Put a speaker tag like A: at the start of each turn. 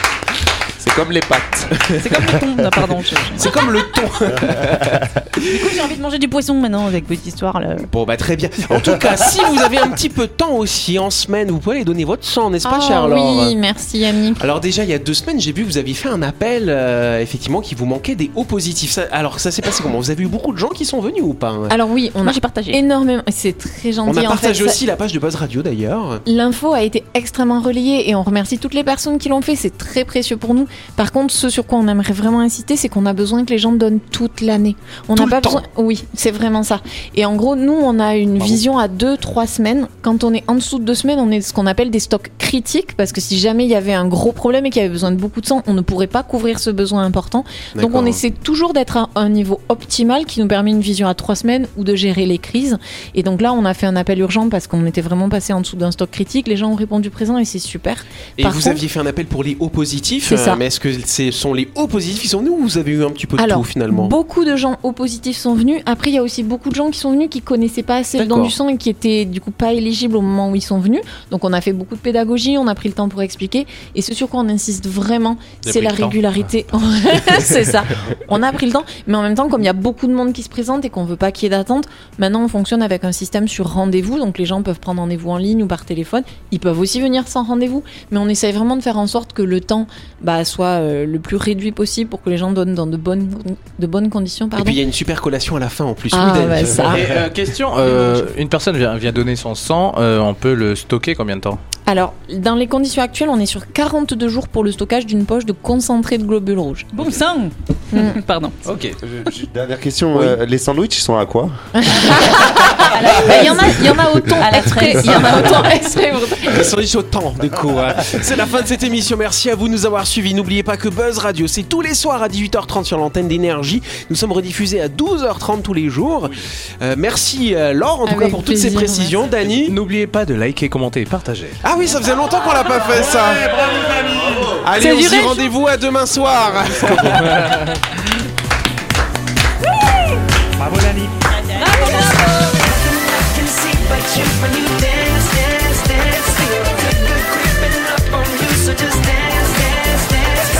A: C'est comme les pâtes.
B: C'est comme le thon. Non, pardon. je-
C: c'est comme le ton.
B: Du coup, j'ai envie de manger du poisson maintenant avec votre histoire. Là.
C: Bon, bah très bien. En tout cas, si vous avez un petit peu de temps aussi en semaine, vous pouvez aller donner votre sang, n'est-ce pas,
D: Oh,
C: cher Laure
D: Oui, merci Yannick.
C: Alors déjà, il y a deux semaines, j'ai vu que vous aviez fait un appel, euh, effectivement, qui vous manquait des hauts positifs. Ça- alors, ça s'est passé comment? Vous avez eu beaucoup de gens qui sont venus ou pas hein?
D: Alors oui, on
B: Moi,
D: a
B: j'ai partagé.
D: énormément. C'est très gentil.
C: On a
D: en
C: partagé
D: ça-
C: aussi la page de Buzz Radio, d'ailleurs.
D: L'info a été extrêmement relayée et on remercie toutes les personnes qui l'ont fait, c'est très précieux pour nous. Par contre, ce sur quoi on aimerait vraiment insister, c'est qu'on a besoin que les gens donnent toute l'année. On
C: le
D: pas
C: temps.
D: besoin. Oui, c'est vraiment ça. Et en gros, nous, on a une vision à 2-3 semaines. Quand on est en dessous de 2 semaines, on est ce qu'on appelle des stocks critiques parce que si jamais il y avait un gros problème et qu'il y avait besoin de beaucoup de sang, on ne pourrait pas couvrir ce besoin important. Donc on essaie toujours d'être à un niveau optimal qui nous permet une vision à 3 semaines ou de gérer les crises. Et donc là, on a fait un appel urgent parce qu'on était vraiment passé en dessous d'un stock critique. Les gens ont répondu présent et c'est super.
C: Et
D: Par
C: vous
D: contre-
C: aviez fait un appel pour les hauts positifs,
D: ça.
C: mais Est-ce que ce sont les hauts positifs qui sont venus ou vous avez eu un petit peu de
D: Alors,
C: tout finalement?
D: beaucoup de gens au sont venus. Après, il y a aussi beaucoup de gens qui sont venus qui connaissaient pas assez le don du sang et qui étaient du coup pas éligibles au moment où ils sont venus. Donc, on a fait beaucoup de pédagogie, on a pris le temps pour expliquer. Et ce sur quoi on insiste vraiment, c'est la régularité. c'est ça. On a pris le temps, mais en même temps, comme il y a beaucoup de monde qui se présente et qu'on veut pas qu'il y ait d'attente, maintenant on fonctionne avec un système sur rendez-vous. Donc, les gens peuvent prendre rendez-vous en ligne ou par téléphone. Ils peuvent aussi venir sans rendez-vous, mais on essaye vraiment de faire en sorte que le temps bah, soit euh, le plus réduit possible pour que les gens donnent dans de bonnes, de bonnes conditions.
C: Et
D: Pardon.
C: puis il y a une super collation à la fin en plus.
D: Ah,
C: Oui,
D: bah, ça.
E: Et, euh, question, euh, une personne vient, vient donner son sang, euh, on peut le stocker combien de temps?
D: Alors, dans les conditions actuelles, on est sur 42 jours pour le stockage d'une poche de concentré de globules rouges.
B: Bon sang
D: Mm.
B: Pardon.
E: Ok.
A: Dernière question, euh, les sandwichs ils sont à quoi
D: Bah, Il y en a, il y en a autant
B: À
D: exprès. Il y en a autant exprès. pour-
C: Ils sont dit autant du coup. hein. C'est la fin de cette émission. Merci à vous de nous avoir suivis. N'oubliez pas que Buzz Radio, c'est tous les soirs à 18h30 sur l'antenne d'énergie. Nous sommes rediffusés à 12h30 tous les jours. Euh, merci euh, Laure en tout
D: Avec
C: cas pour toutes ces précisions. Dany.
E: N'oubliez pas de liker, commenter et partager.
C: Ah oui, ça faisait longtemps qu'on l'a pas fait ça. Allez,
B: C'est
C: on se dit rendez-vous à demain soir.
F: Bravo Lani.